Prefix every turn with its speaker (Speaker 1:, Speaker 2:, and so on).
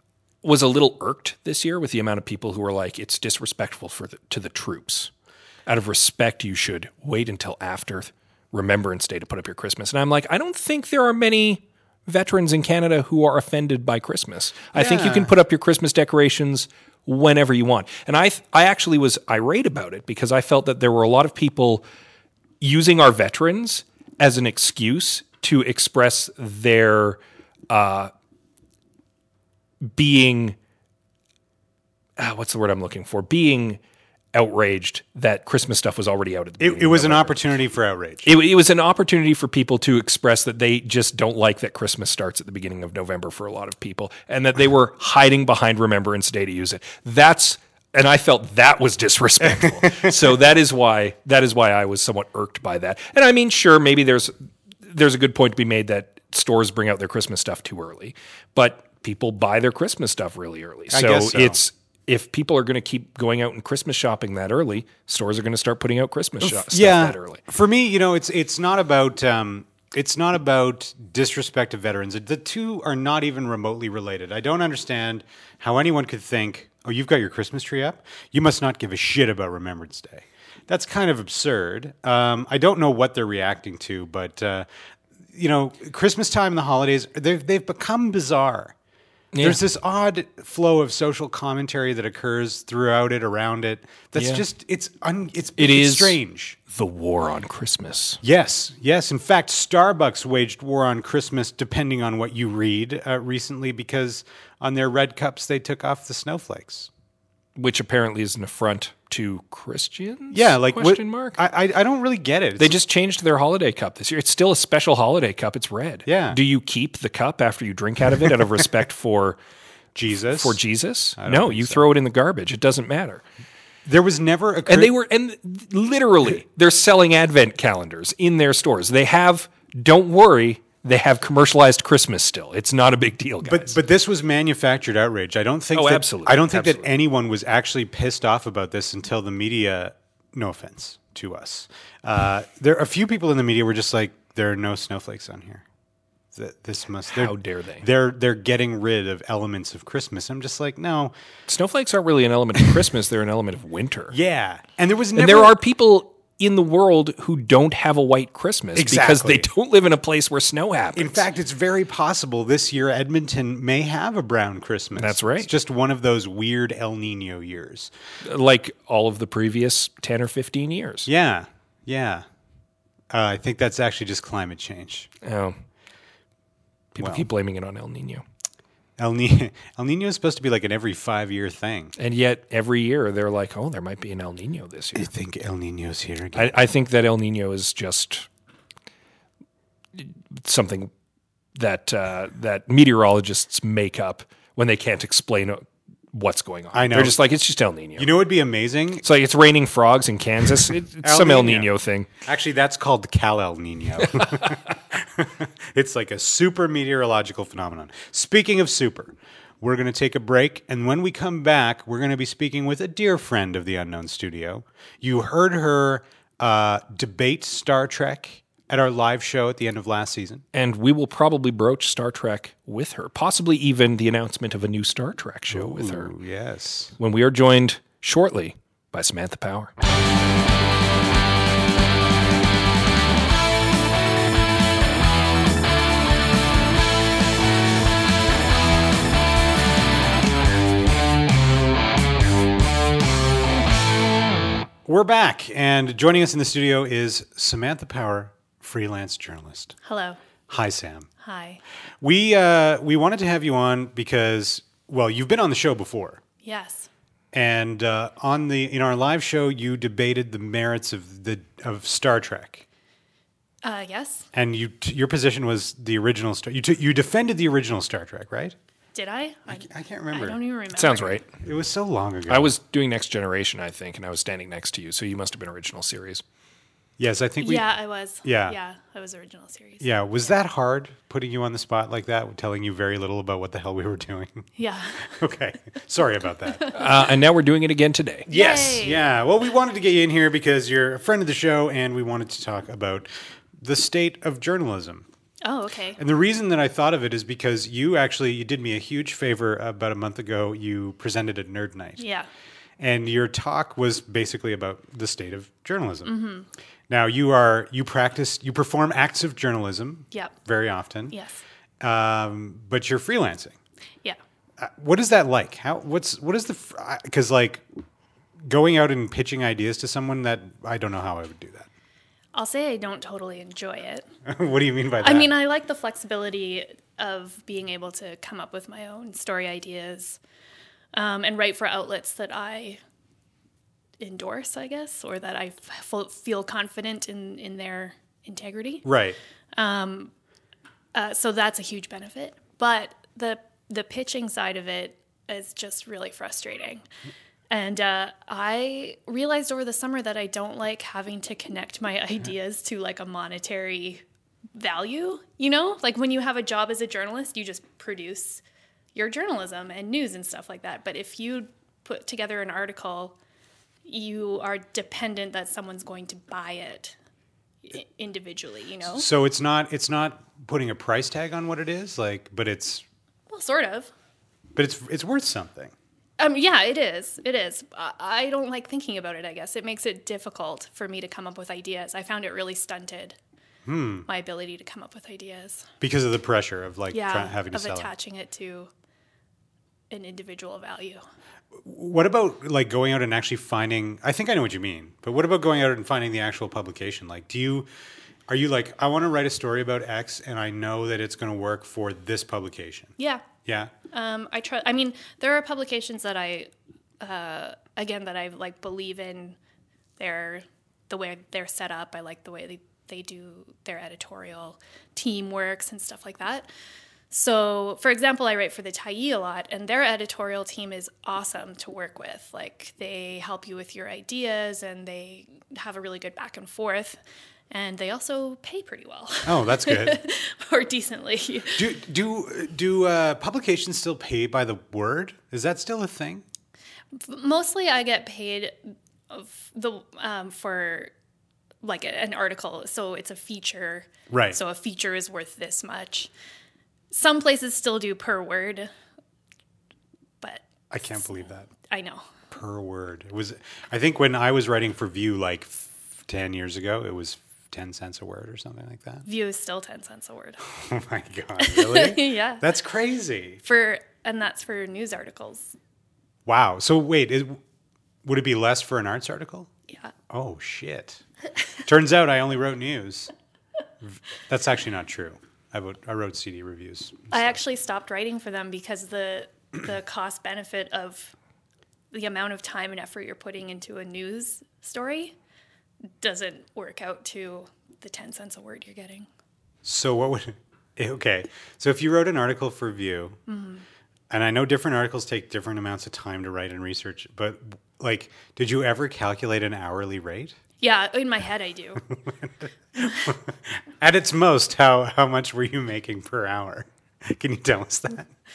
Speaker 1: was a little irked this year with the amount of people who were like, "It's disrespectful for the, to the troops." Out of respect, you should wait until after Remembrance Day to put up your Christmas. And I'm like, I don't think there are many veterans in Canada who are offended by Christmas. I think you
Speaker 2: Yeah.
Speaker 1: can put up your Christmas decorations whenever you want. And I, I actually was irate about it because I felt that there were a lot of people using our veterans as an excuse to express their uh, being ah, what's the word I'm looking for? Being outraged that Christmas stuff was already out at the
Speaker 2: It, it was an opportunity for outrage.
Speaker 1: it, it was an opportunity for people to express that they just don't like that Christmas starts at the beginning of November for a lot of people, and that they were hiding behind Remembrance Day to use it. That's and I felt that was disrespectful. so that is why that is why I was somewhat irked by that. And I mean, sure, maybe there's there's a good point to be made that stores bring out their Christmas stuff too early, but people buy their Christmas stuff really early. So,
Speaker 2: guess so.
Speaker 1: it's if people are going to keep going out and Christmas shopping that early, stores are going to start putting out Christmas sho- stuff that early.
Speaker 2: For me, you know, it's it's not about um, it's not about disrespect to veterans. The two are not even remotely related. I don't understand how anyone could think, "Oh, you've got your Christmas tree up. You must not give a shit about Remembrance Day." That's kind of absurd. Um, I don't know what they're reacting to, but uh, you know, Christmas time and the holidays they've they've become bizarre. There's this odd flow of social commentary that occurs throughout it, around it. That's
Speaker 1: Yeah.
Speaker 2: just it's un, it's
Speaker 1: It
Speaker 2: it's
Speaker 1: is-
Speaker 2: strange.
Speaker 1: the war on Christmas.
Speaker 2: Yes, yes. In fact, Starbucks waged war on Christmas, depending on what you read uh, recently, because on their red cups they took off the snowflakes.
Speaker 1: Which apparently is an affront to Christians?
Speaker 2: Yeah, like what-
Speaker 1: question mark.
Speaker 2: I, I I don't really get it. It's-
Speaker 1: they just changed their holiday cup this year. It's still a special holiday cup. It's red.
Speaker 2: Yeah.
Speaker 1: Do you keep the cup after you drink out of it out of respect for
Speaker 2: Jesus.
Speaker 1: for Jesus? No, you throw it in the garbage. It doesn't matter.
Speaker 2: there was never a
Speaker 1: And they were and literally they're selling advent calendars in their stores. They have don't worry, they have commercialized Christmas still. It's not a big deal, guys.
Speaker 2: But but this was manufactured outrage. I don't think.
Speaker 1: Oh,
Speaker 2: that,
Speaker 1: absolutely.
Speaker 2: I don't think that
Speaker 1: Absolutely.
Speaker 2: anyone was actually pissed off about this until the media. No offense to us. Uh, there, a few people in the media were just like, "There are no snowflakes on here. Th- This must. they're-
Speaker 1: How dare they.
Speaker 2: They're they're getting rid of elements of Christmas. I'm just like, no,
Speaker 1: Snowflakes aren't really an element of Christmas, they're an element of winter.
Speaker 2: yeah. And there was never.
Speaker 1: And there are people in the world who don't have a white Christmas because
Speaker 2: Exactly.
Speaker 1: they don't live in a place where snow happens.
Speaker 2: In fact, it's very possible this year Edmonton may have a brown Christmas.
Speaker 1: That's right.
Speaker 2: It's just one of those weird El Nino years.
Speaker 1: like all of the previous 10 or 15 years.
Speaker 2: Yeah, yeah. Uh, I think that's actually just climate change.
Speaker 1: Oh. People keep blaming it on El Nino.
Speaker 2: El Nino, El Nino is supposed to be like an every five year thing.
Speaker 1: And yet every year they're like, oh, there might be an El Nino this
Speaker 2: I
Speaker 1: year.
Speaker 2: think El Nino's here again.
Speaker 1: I, I think that El Nino is just something that uh, that meteorologists make up when they can't explain uh, what's going on.
Speaker 2: I know.
Speaker 1: They're just like, it's just El Nino.
Speaker 2: you know what'd be amazing?
Speaker 1: it's like it's raining frogs in Kansas. It, it's some El
Speaker 2: Nino.
Speaker 1: Nino thing.
Speaker 2: Actually, that's called Cal El Nino. it's like a super meteorological phenomenon. Speaking of super, we're going to take a break. And when we come back, we're going to be speaking with a dear friend of the Unknown Studio. You heard her uh, debate Star Trek at our live show at the end of last season.
Speaker 1: and we will probably broach Star Trek with her, possibly even the announcement of a new Star Trek show with her
Speaker 2: Ooh, yes.
Speaker 1: when we are joined shortly by Samantha Power.
Speaker 2: We're back. And joining us in the studio is Samantha Power, freelance journalist.
Speaker 3: Hello.
Speaker 2: Hi, Sam.
Speaker 3: Hi.
Speaker 2: We uh, we wanted to have you on because well, you've been on the show before,
Speaker 3: Yes.
Speaker 2: and uh, on the in our live show, you debated the merits of the of Star Trek,
Speaker 3: Uh, yes.
Speaker 2: and you t- your position was the original Star. You t- you defended the original Star Trek, right?
Speaker 3: Did I? I,
Speaker 2: I can't
Speaker 3: I
Speaker 2: remember.
Speaker 3: don't even remember.
Speaker 1: Sounds right.
Speaker 2: it was so long ago.
Speaker 1: I was doing Next Generation, I think, and I was standing next to you, so you must have been original series.
Speaker 2: yes, I think we.
Speaker 3: yeah, I was.
Speaker 2: Yeah.
Speaker 3: Yeah, I was original series.
Speaker 2: Yeah, was that hard putting you on the spot like that, telling you very little about what the hell we were doing?
Speaker 3: Yeah.
Speaker 2: okay, sorry about that.
Speaker 1: Uh, and now we're doing it again today.
Speaker 2: Yes.
Speaker 3: Yay.
Speaker 2: Yeah. Well, we wanted to get you in here because you're a friend of the show and we wanted to talk about the state of journalism.
Speaker 3: Oh, okay.
Speaker 2: And the reason that I thought of it is because you actually you did me a huge favor about a month ago. You presented at Nerd Night.
Speaker 3: Yeah.
Speaker 2: And your talk was basically about the state of journalism.
Speaker 3: Mm-hmm.
Speaker 2: Now you are you practice you perform acts of journalism.
Speaker 3: Yep.
Speaker 2: Very often.
Speaker 3: Yes.
Speaker 2: Um, but you're freelancing
Speaker 3: Yeah.
Speaker 2: what is that like? How what's what is the because like going out and pitching ideas to someone that I don't know how I would do that.
Speaker 3: I'll say I don't totally enjoy it.
Speaker 2: what do you mean by that?
Speaker 3: I mean, I like the flexibility of being able to come up with my own story ideas um, and write for outlets that I endorse, I guess, or that I f- feel confident in, in their integrity.
Speaker 2: right.
Speaker 3: Uh, so that's a huge benefit. But the the pitching side of it is just really frustrating. And uh, I realized over the summer that I don't like having to connect my ideas to like a monetary value. You know, like when you have a job as a journalist, you just produce your journalism and news and stuff like that. But if you put together an article, you are dependent that someone's going to buy it i- individually. You know,
Speaker 2: So it's not it's not putting a price tag on what it is like, but it's
Speaker 3: well, sort of.
Speaker 2: but it's it's worth something.
Speaker 3: Um, yeah, it is. It is. I, I don't like thinking about it, I guess. It makes it difficult for me to come up with ideas. I found it really stunted
Speaker 2: Hmm.
Speaker 3: my ability to come up with ideas.
Speaker 2: Because of the pressure of like
Speaker 3: Yeah,
Speaker 2: try, having to
Speaker 3: of
Speaker 2: sell. it.
Speaker 3: attaching it to an individual value.
Speaker 2: What about like going out and actually finding? I think I know what you mean, but what about going out and finding the actual publication? Like, do you are you like I want to write a story about X and I know that it's going to work for this publication?
Speaker 3: Yeah.
Speaker 2: Yeah,
Speaker 3: Um, I try. I mean, there are publications that I, uh, again, that I like believe in their the way they're set up. I like the way they, they do their editorial team works and stuff like that. So, for example, I write for the Tai a lot, and their editorial team is awesome to work with. Like, they help you with your ideas, and they have a really good back and forth, and they also pay pretty well
Speaker 2: Oh, that's good.
Speaker 3: or decently.
Speaker 2: do do do uh, publications still pay by the word? Is that still a thing?
Speaker 3: mostly I get paid of the um, for like a- an article, so it's a feature.
Speaker 2: Right.
Speaker 3: So a feature is worth this much. Some places still do per word, but
Speaker 2: I can't believe that
Speaker 3: I know.
Speaker 2: per word. It was I think when I was writing for View, like f- 10 years ago, it was 10 cents a word or something like that.
Speaker 3: View is still 10 cents a word.
Speaker 2: Oh my God, really?
Speaker 3: yeah.
Speaker 2: That's crazy.
Speaker 3: For and that's for news articles.
Speaker 2: Wow. So wait, is, would it be less for an arts article?
Speaker 3: Yeah.
Speaker 2: Oh shit! Turns out I only wrote news. That's actually not true. I wrote I wrote CD reviews.
Speaker 3: I actually stopped writing for them because the the cost benefit of the amount of time and effort you're putting into a news story doesn't work out to the 10 cents a word you're getting.
Speaker 2: So what would eh, okay? So if you wrote an article for View, and I know different articles take different amounts of time to write and research, but like, did you ever calculate an hourly rate?
Speaker 3: Yeah, in my head I do.
Speaker 2: At its most, how how much were you making per hour? Can you tell us that?